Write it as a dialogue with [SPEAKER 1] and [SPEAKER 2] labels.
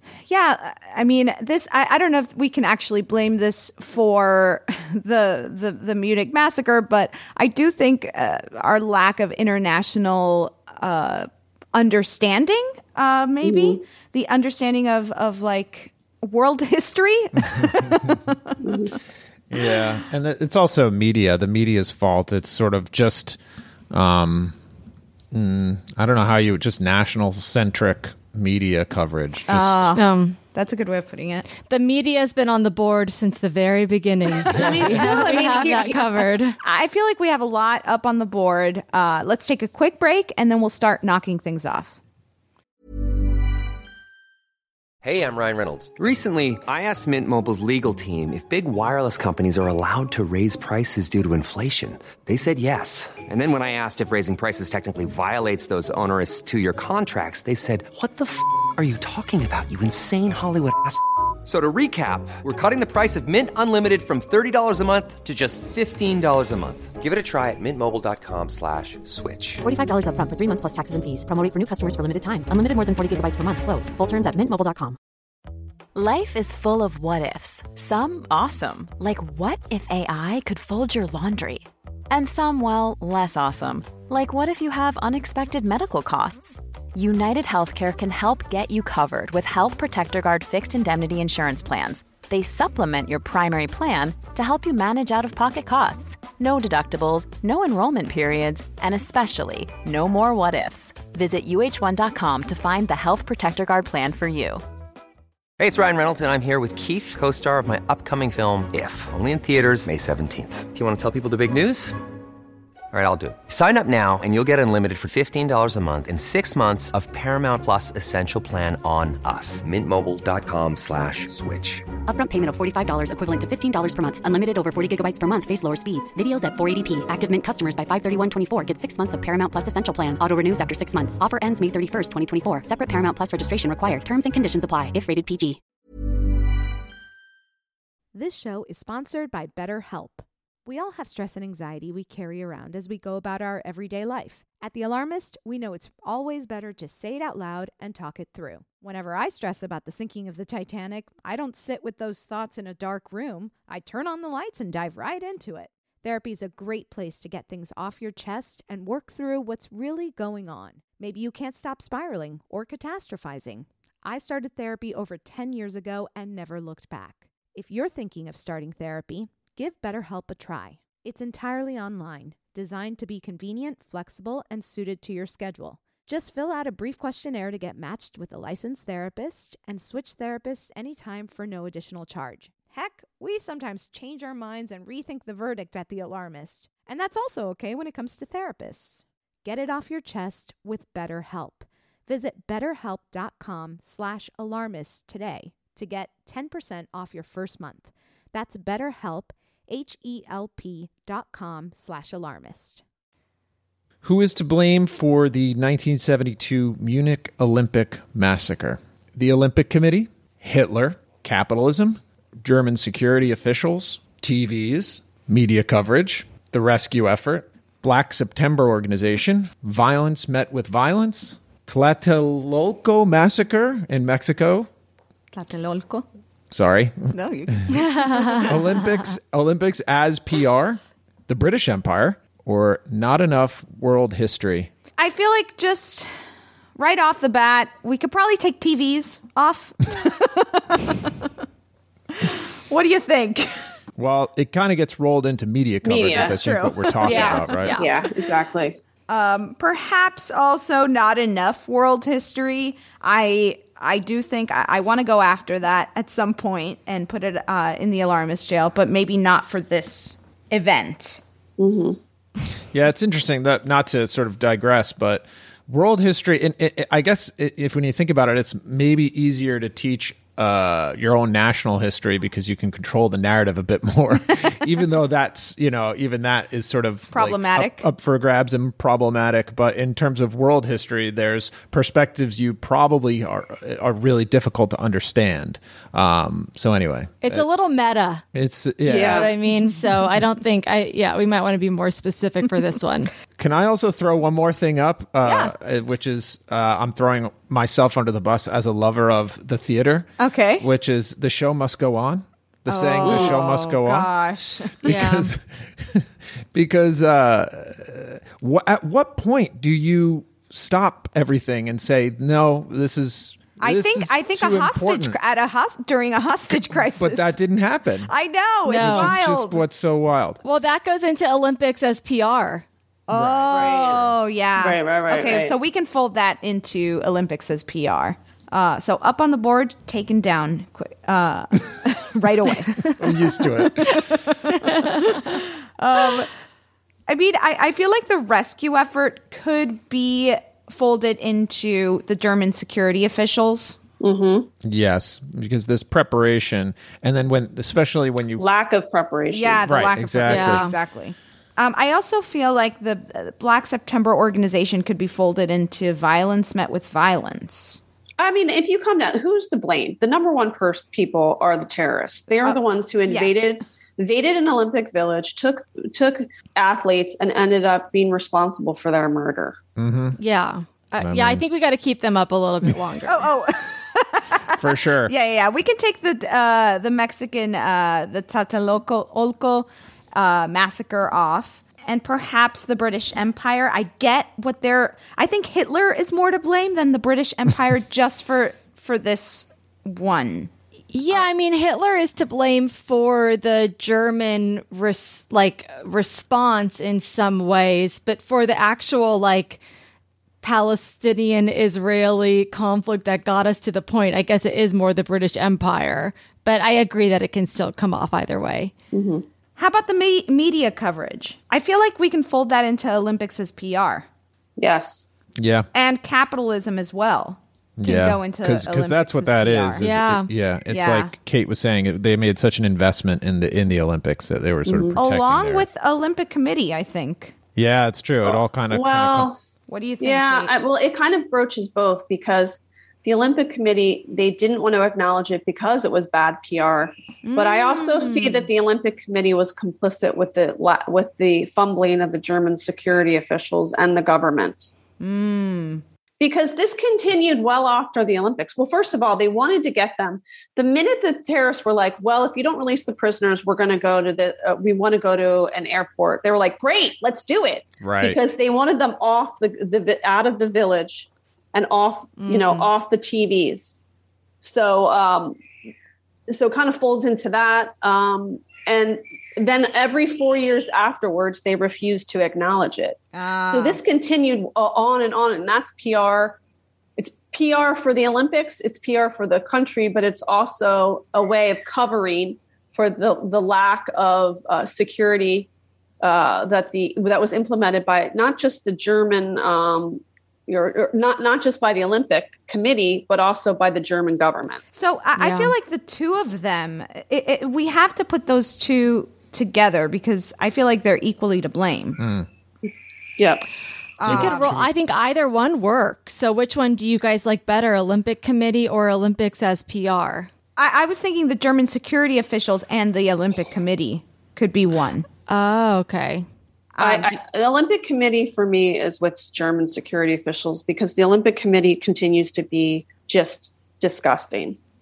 [SPEAKER 1] Yeah, I mean, this. I, I don't know if we can actually blame this for the the, the Munich massacre, but I do think uh, our lack of international uh, understanding, uh, maybe the understanding of of like world history.
[SPEAKER 2] Yeah, and it's also media. The media's fault. It's sort of just, um, mm, I don't know how you just national centric media coverage. Just
[SPEAKER 3] Um,
[SPEAKER 1] That's a good way of putting it.
[SPEAKER 3] the media's been on the board since the very beginning.
[SPEAKER 1] I mean, still, I
[SPEAKER 3] we
[SPEAKER 1] mean,
[SPEAKER 3] have
[SPEAKER 1] you-
[SPEAKER 3] that covered.
[SPEAKER 1] I feel like we have a lot up on the board. Uh, let's take a quick break and then we'll start knocking things off.
[SPEAKER 4] Hey, I'm Ryan Reynolds. Recently, I asked Mint Mobile's legal team if big wireless companies are allowed to raise prices due to inflation. They said yes. And then when I asked if raising prices technically violates those onerous two year contracts, they said, What the f are you talking about, you insane Hollywood ass? F- So to recap, we're cutting the price of Mint Unlimited from $30 a month to just $15 a month. Give it a try at mintmobile.com slash switch.
[SPEAKER 5] $45 upfront for three months plus taxes and fees. Promo rate for new customers for limited time. Unlimited more than 40 gigabytes per month. Slows. Full terms at mintmobile.com.
[SPEAKER 6] Life is full of what ifs. Some awesome, like what if AI could fold your laundry? And some, well, less awesome, like what if you have unexpected medical costs? United Healthcare can help get you covered with Health Protector Guard fixed indemnity insurance plans. They supplement your primary plan to help you manage out of pocket costs. No deductibles, no enrollment periods, and especially no more what ifs. Visit uh1.com to find the Health Protector Guard plan for you.
[SPEAKER 4] Hey, it's Ryan Reynolds, and I'm here with Keith, co star of my upcoming film, If, only in theaters, May 17th. Do you want to tell people the big news? All right, I'll do it. Sign up now and you'll get unlimited for $15 a month and six months of Paramount Plus Essential Plan on us. Mintmobile.com slash switch.
[SPEAKER 5] Upfront payment of $45 equivalent to $15 per month. Unlimited over 40 gigabytes per month. Face lower speeds. Videos at 480p. Active Mint customers by 531.24 get six months of Paramount Plus Essential Plan. Auto renews after six months. Offer ends May 31st, 2024. Separate Paramount Plus registration required. Terms and conditions apply if rated PG.
[SPEAKER 1] This show is sponsored by BetterHelp. We all have stress and anxiety we carry around as we go about our everyday life. At The Alarmist, we know it's always better to say it out loud and talk it through. Whenever I stress about the sinking of the Titanic, I don't sit with those thoughts in a dark room. I turn on the lights and dive right into it. Therapy is a great place to get things off your chest and work through what's really going on. Maybe you can't stop spiraling or catastrophizing. I started therapy over 10 years ago and never looked back. If you're thinking of starting therapy, give BetterHelp a try. It's entirely online, designed to be convenient, flexible, and suited to your schedule. Just fill out a brief questionnaire to get matched with a licensed therapist and switch therapists anytime for no additional charge. Heck, we sometimes change our minds and rethink the verdict at The Alarmist. And that's also okay when it comes to therapists. Get it off your chest with BetterHelp. Visit betterhelp.com slash alarmist today to get 10% off your first month. That's BetterHelp, H-E-L-P dot com slash alarmist.
[SPEAKER 2] Who is to blame for the 1972 Munich Olympic massacre? The Olympic Committee, Hitler, capitalism, German security officials, TVs, media coverage, the rescue effort, Black September organization, violence met with violence, Tlatelolco massacre in Mexico.
[SPEAKER 1] Tlatelolco.
[SPEAKER 2] Sorry.
[SPEAKER 1] No, you.
[SPEAKER 2] Olympics Olympics as PR, the British Empire, or not enough world history.
[SPEAKER 1] I feel like just right off the bat, we could probably take TVs off. what do you think?
[SPEAKER 2] Well, it kind of gets rolled into media coverage.
[SPEAKER 7] Media,
[SPEAKER 2] is, I think
[SPEAKER 1] true.
[SPEAKER 2] what we're talking
[SPEAKER 7] Yeah.
[SPEAKER 2] about, right?
[SPEAKER 7] Yeah, exactly.
[SPEAKER 1] Um, perhaps also not enough world history. I I do think I, I want to go after that at some point and put it uh, in the alarmist jail, but maybe not for this event.
[SPEAKER 2] Yeah, it's interesting that not to sort of digress, but world history. And it, it- I guess i if when you think about it, it's maybe easier to teach uh, your own national history because you can control the narrative a bit more. even though that's you know even that is sort of like,
[SPEAKER 1] Problematic.
[SPEAKER 2] up, up for grabs and problematic. But in terms of world history, there's perspectives you probably are are really difficult to understand. Um, so anyway,
[SPEAKER 3] It's a little meta.
[SPEAKER 2] it's yeah.
[SPEAKER 3] You know what I mean? So I don't think I yeah, we might want to be more specific for this one.
[SPEAKER 2] Can I also throw one more thing up, uh, uh, which is uh, I'm throwing myself under the bus as a lover of the theater.
[SPEAKER 1] Okay.
[SPEAKER 2] Which is the show must go on. The saying the show must go on.
[SPEAKER 1] Gosh.
[SPEAKER 2] Because because uh, wh- at what point do you stop everything and say no? This is.
[SPEAKER 1] I
[SPEAKER 2] this
[SPEAKER 1] think I think a hostage
[SPEAKER 2] important."
[SPEAKER 1] at a host during a hostage crisis.
[SPEAKER 2] But that didn't happen.
[SPEAKER 1] I know it's
[SPEAKER 3] No.
[SPEAKER 2] Which is
[SPEAKER 1] wild.
[SPEAKER 2] just what's so wild.
[SPEAKER 3] Well, that goes into Olympics as PR.
[SPEAKER 1] Oh, yeah.
[SPEAKER 7] Right, right, right,
[SPEAKER 1] Okay,
[SPEAKER 7] right.
[SPEAKER 1] so we can fold that into Olympics as PR. Uh, so up on the board, taken down quick, uh, right away.
[SPEAKER 2] I'm used to it.
[SPEAKER 1] I mean, I, I feel like the rescue effort could be folded into the German security officials.
[SPEAKER 2] yes, because this preparation, and then when, especially when you
[SPEAKER 7] Lack of preparation.
[SPEAKER 1] Yeah, the
[SPEAKER 2] Right,
[SPEAKER 1] lack
[SPEAKER 2] exactly.
[SPEAKER 1] of
[SPEAKER 3] Yeah.
[SPEAKER 1] exactly. Um, I also feel like the uh, Black September organization could be folded into violence met with violence.
[SPEAKER 7] I mean, if you come down, who's to blame? The number one person people are the terrorists. They are the ones who invaded invaded an Olympic village, took took athletes, and ended up being responsible for their murder.
[SPEAKER 3] Yeah. Uh, yeah, I think we got to keep them up a little bit longer.
[SPEAKER 1] Oh,
[SPEAKER 2] for sure.
[SPEAKER 1] Yeah, yeah, yeah. We can take the uh, the Mexican uh, the Tlatelolco uh, massacre off, and perhaps the British Empire. I get what they're. I think Hitler is more to blame than the British Empire just for for this one.
[SPEAKER 3] Yeah, I mean Hitler is to blame for the German res- like response in some ways, but for the actual like Palestinian Israeli conflict that got us to the point, I guess it is more the British Empire. But I agree that it can still come off either way.
[SPEAKER 1] How about the me- media coverage? I feel like we can fold that into Olympics as PR
[SPEAKER 7] Yes.
[SPEAKER 2] Yeah.
[SPEAKER 1] and capitalism as well. Can
[SPEAKER 2] yeah,
[SPEAKER 1] go into
[SPEAKER 2] because that's what
[SPEAKER 1] as
[SPEAKER 2] that
[SPEAKER 1] PR.
[SPEAKER 2] is. is
[SPEAKER 3] Yeah.
[SPEAKER 2] it- yeah. It's
[SPEAKER 1] Yeah.
[SPEAKER 2] like Kate was saying. They made such an investment in the in the Olympics that they were sort of mm-hmm. protecting
[SPEAKER 1] Along
[SPEAKER 2] their-
[SPEAKER 1] with Olympic Committee, I think.
[SPEAKER 2] Yeah, it's true. It all kind of
[SPEAKER 7] Well,
[SPEAKER 1] What do you think?
[SPEAKER 7] yeah. I, well, it kind of broaches both because the Olympic Committee, they didn't want to acknowledge it because it was bad PR. Mm. But I also see that the Olympic Committee was complicit with the with the fumbling of the German security officials and the government.
[SPEAKER 3] Mm.
[SPEAKER 7] Because this continued well after the Olympics. Well, first of all, they wanted to get them. The minute the terrorists were like, "Well, if you don't release the prisoners, we're going to go to the. Uh, we want to go to an airport." They were like, "Great, let's do it!"
[SPEAKER 2] Right.
[SPEAKER 7] Because they wanted them off the the out of the village and off mm. you know mm. off the tvs so um so kind of folds into that um and then every four years afterwards they refused to acknowledge it
[SPEAKER 3] ah.
[SPEAKER 7] so this continued on and on and that's pr it's pr for the olympics it's pr for the country but it's also a way of covering for the the lack of uh, security uh, that the that was implemented by not just the German um, or not not just by the Olympic Committee, but also by the German government.
[SPEAKER 1] So I, yeah. I feel like the two of them, it, it, we have to put those two together because I feel like they're equally to blame.
[SPEAKER 2] Mm.
[SPEAKER 7] Yeah.
[SPEAKER 3] You could roll. I think either one works. So, which one do you guys like better, Olympic Committee or Olympics as PR?
[SPEAKER 1] I, I was thinking the German security officials and the Olympic Committee could be one.
[SPEAKER 3] Oh, okay.
[SPEAKER 7] I, um, I, the Olympic Committee for me is with German security officials because the Olympic Committee continues to be just disgusting.